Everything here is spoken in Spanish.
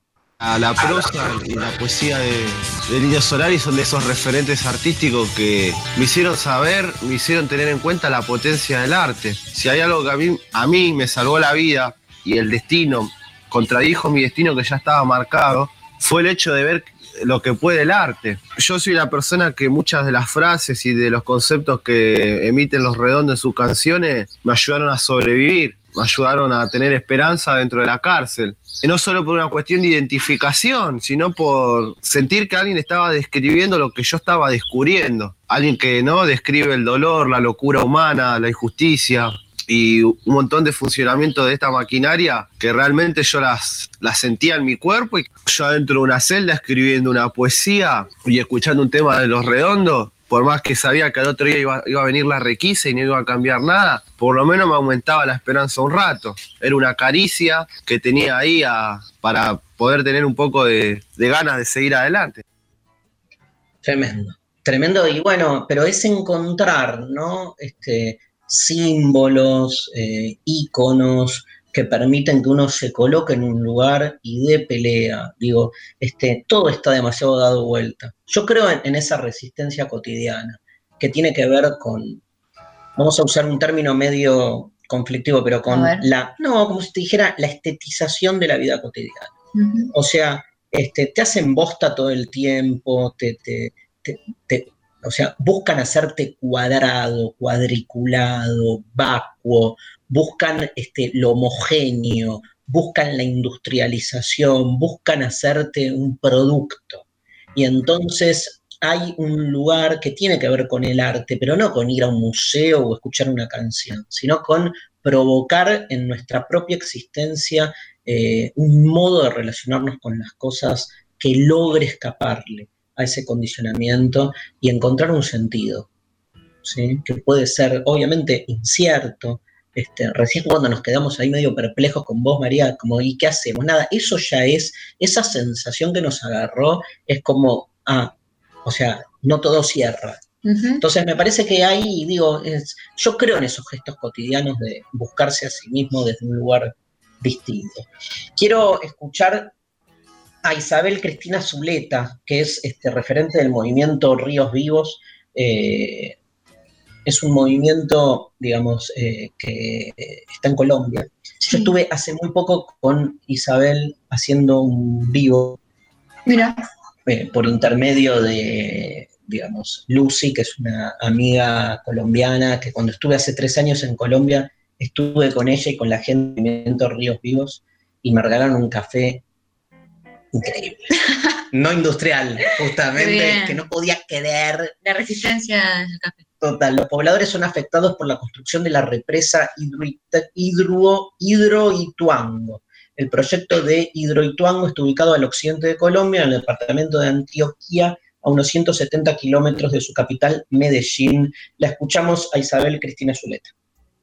A la prosa y la poesía de, de Solari son de esos referentes artísticos que me hicieron saber, me hicieron tener en cuenta la potencia del arte. Si hay algo que a mí, a mí me salvó la vida y el destino contradijo mi destino que ya estaba marcado, fue el hecho de ver lo que puede el arte. Yo soy la persona que muchas de las frases y de los conceptos que emiten los redondos en sus canciones me ayudaron a sobrevivir, ayudaron a tener esperanza dentro de la cárcel. Y no solo por una cuestión de identificación, sino por sentir que alguien estaba describiendo lo que yo estaba descubriendo. Alguien que no describe el dolor, la locura humana, la injusticia y un montón de funcionamiento de esta maquinaria que realmente yo las, las sentía en mi cuerpo y yo adentro de una celda escribiendo una poesía y escuchando un tema de los redondos, por más que sabía que al otro día iba, iba a venir la requisa y no iba a cambiar nada, por lo menos me aumentaba la esperanza un rato. Era una caricia que tenía ahí para poder tener un poco de, de ganas de seguir adelante. Tremendo, tremendo. Y bueno, pero es encontrar, ¿no? Este, símbolos, eh, íconos que permiten que uno se coloque en un lugar y dé pelea. Digo, este, todo está demasiado dado vuelta. Yo creo en, en esa resistencia cotidiana, que tiene que ver con, vamos a usar un término medio conflictivo, pero con la, no, como si te dijera, la estetización de la vida cotidiana. O sea, este, te hacen bosta todo el tiempo, te, te- te- te- o sea, buscan hacerte cuadrado, cuadriculado, vacuo, buscan este, lo homogéneo, buscan la industrialización, buscan hacerte un producto. Y entonces hay un lugar que tiene que ver con el arte, pero no con ir a un museo o escuchar una canción, sino con provocar en nuestra propia existencia eh, un modo de relacionarnos con las cosas que logre escaparle a ese condicionamiento y encontrar un sentido, ¿sí? que puede ser obviamente incierto. Este, recién cuando nos quedamos ahí medio perplejos con vos, María, como, ¿y qué hacemos? Nada, eso ya es, esa sensación que nos agarró es como, ah, o sea, no todo cierra. Entonces me parece que ahí, digo, es- yo creo en esos gestos cotidianos de buscarse a sí mismo desde un lugar distinto. Quiero escuchar a Isabel Cristina Zuleta, que es este, referente del movimiento Ríos Vivos. eh, es un movimiento, digamos, eh, que está en Colombia. Yo estuve hace muy poco con Isabel haciendo un vivo Mira. eh, por intermedio de, digamos, Lucy, que es una amiga colombiana, que cuando estuve hace tres años en Colombia, estuve con ella y con la gente del movimiento Ríos Vivos y me regalaron un café increíble. No industrial, justamente, que no podía querer. La resistencia del café. Total, los pobladores son afectados por la construcción de la represa Hidro, Hidroituango. El proyecto de Hidroituango está ubicado al occidente de Colombia, en el departamento de Antioquia, a unos 170 kilómetros de su capital, Medellín. La escuchamos a Isabel Cristina Zuleta.